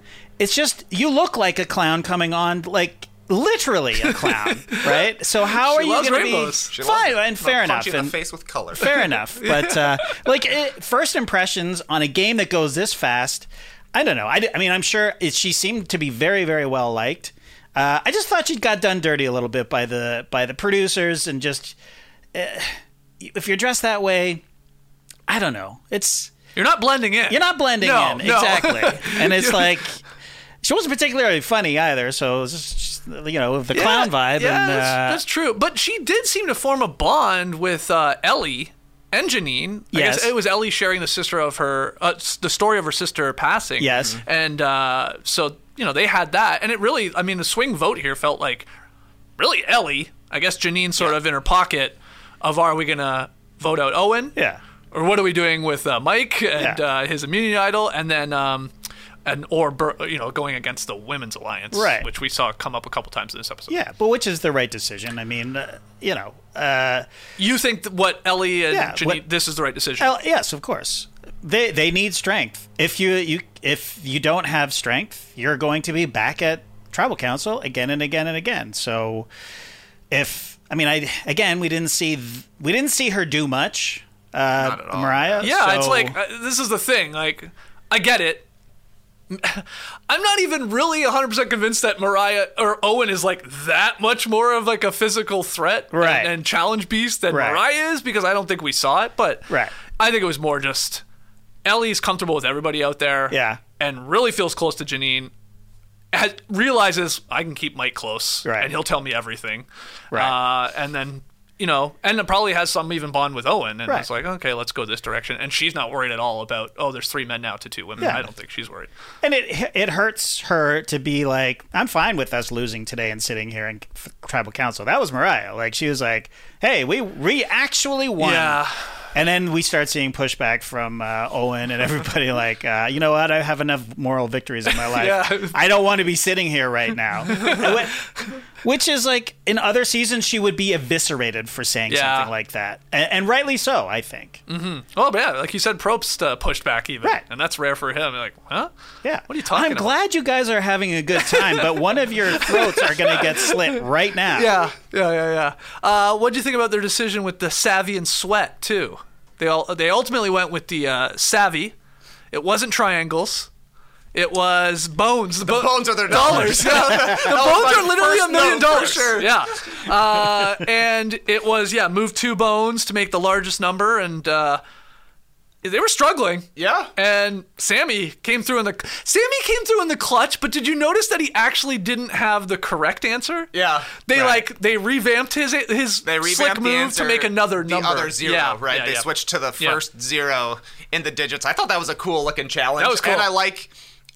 it's just you look like a clown coming on like literally a clown, right? So how She are you going to be. She fine and fair enough and face with color. fair enough. But uh, like it, first impressions on a game that goes this fast, I don't know. I mean, I'm sure it, she seemed to be very, very well liked. Uh, I just thought she got done dirty a little bit by the by the producers and just uh, if you're dressed that way, I don't know. It's You're not blending in. you're not blending No, in no. exactly, and it's like. She wasn't particularly funny either, so it was just, you know the clown vibe. Yeah, and, that's, uh, that's true. But she did seem to form a bond with uh, Elie and Jeanine. I Yes. guess it was Elie sharing the sister of her, uh, the story of her sister passing. Yes. and uh, so you know they had that, and it really, I mean, the swing vote here felt like really Elie. I guess Jeanine sort of in her pocket of are we gonna vote out Owen? yeah, or what are we doing with uh, Mike and Yeah. uh, his immunity idol, and then um, and or you know going against the women's alliance, Right. Which we saw come up a couple times in this episode. yeah, but which is the right decision? I mean, uh, you know. Uh, You think that what Elie and Yeah, Jeanine, what- this is the right decision? Oh, yes, of course. They they need strength. If you you if you don't have strength, you're going to be back at tribal council again and again and again. So if I mean I again we didn't see th- we didn't see her do much. Uh, Not at all. Morriah. yeah, it's like uh, this is the thing. Like, I get it. I'm not even really 100% convinced that Morriah or Owen is like that much more of like a physical threat and- and, challenge beast than Right. Morriah is because I don't think we saw it. But Right. I think it was more just Elie's comfortable with everybody out there. Yeah. And really feels close to Jeanine. Has, realizes I can keep Mike close. Right. And he'll tell me everything. Right. Uh, and then, you know, and it probably has some even bond with Owen. And Right. it's like, okay, let's go this direction. And she's not worried at all about, oh, there's three men now to two women. Yeah. I don't think she's worried. and it it hurts her to be like I'm fine with us losing today and sitting here in tribal council. That was Morriah. Like she was like, "Hey, we we actually won." Yeah. And then we start seeing pushback from uh, Owen and everybody like, uh, you know what? I have enough moral victories in my life. Yeah. I don't want to be sitting here right now. Which is like in other seasons, she would be eviscerated for saying Yeah. something like that, and, and rightly so, I think. Oh, but yeah, like you said, Probst uh, pushed back even. Right. And that's rare for him. You're like, huh? Yeah. What are you talking I'm about? glad you guys are having a good time, but one of your throats are going to get slit right now. Yeah, yeah, yeah, yeah. Uh, what do you think about their decision with the savvy and sweat too? They all they ultimately went with the uh, savvy. It wasn't triangles. It was bones. The, bo- bones are their dollars. dollars. Yeah. the was bones are literally a million dollars. sure. Yeah. Uh, and it was yeah, move two bones to make the largest number, and uh, they were struggling. Yeah. And Sami came through in the Sami came through in the clutch, but did you notice that he actually didn't have the correct answer? Yeah, They right. like they revamped his his They revamped slick the move answer, to make another the number. other zero, Yeah, right? yeah, they yeah. switched to the first zero in the digits. I thought that was a cool looking challenge. That was cool. And I like